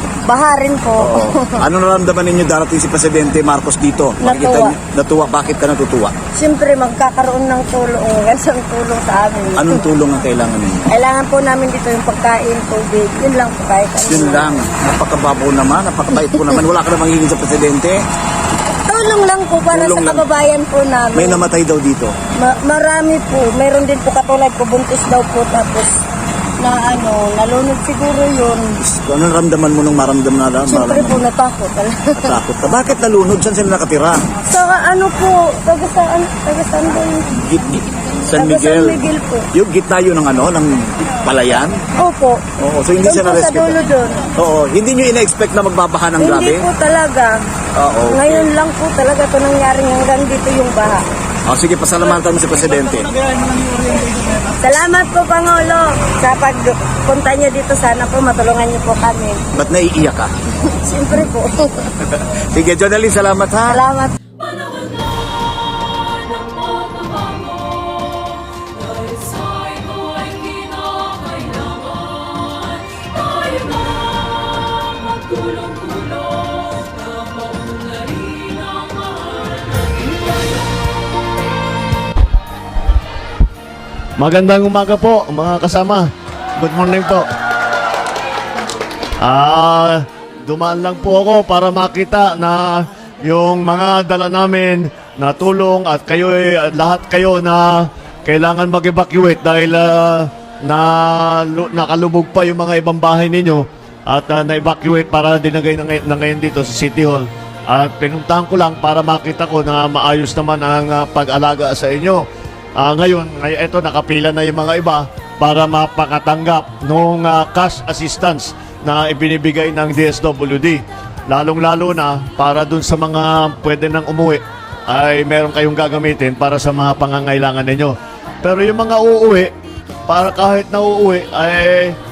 baha rin po. Ano naramdaman ninyo darating si Presidente Marcos dito? Makikita Natuwa. niyo- Natuwa. Bakit ka natutuwa? Siyempre, magkakaroon ng tulong, gansang tulong sa amin. Anong tulong ang kailangan ninyo? Kailangan po namin dito yung pagkain, tubig, yun lang po kahit ano. Yun lang. Napakababaw naman, napakabait po naman. Wala ka namang hingin sa Presidente. Tulong lang po para Tulong sa lang. kababayan po namin. May namatay daw dito. Ma- marami po. Meron din po katulad po, buntis daw po. Tapos, na ano, nalunod siguro yun. Anong ramdaman mo nung maramdaman na Siyempre po, natakot. Takot ka. Bakit nalunod? Saan sila nakatira? sa ano po, taga saan, taga saan ba yun? Git, San Taga Miguel. San Miguel po. Yung gitna yun ng ano, ng palayan. Opo. Oo, so hindi Doon siya po sa na-rescue. dulo doon. Oo, hindi nyo ina-expect na magbabaha ng grabe? Hindi po talaga. Oo. Ngayon lang po talaga ito nangyari hanggang dito yung baha. Oh, sige, pasalamatan mo si Presidente. Salamat po, Pangulo. Sa pagpunta niyo dito, sana po matulungan niyo po kami. Ba't naiiyak ka? Siyempre po. Sige, Jonalyn, salamat ha. Salamat Magandang umaga po, mga kasama. Good morning po. Ah, dumaan lang po ako para makita na yung mga dala namin na tulong at kayo at lahat kayo na kailangan mag-evacuate dahil ah, na lu- nakalubog pa yung mga ibang bahay ninyo at ah, na-evacuate para dinagay na, ngay- na ngayon dito sa City Hall. At pinuntahan ko lang para makita ko na maayos naman ang ah, pag-alaga sa inyo. Ah, ngayon, ngay eto nakapila na yung mga iba para mapakatanggap ng cash assistance na ibinibigay ng DSWD. Lalong-lalo na para dun sa mga pwede nang umuwi ay meron kayong gagamitin para sa mga pangangailangan ninyo. Pero yung mga uuwi, para kahit na uuwi ay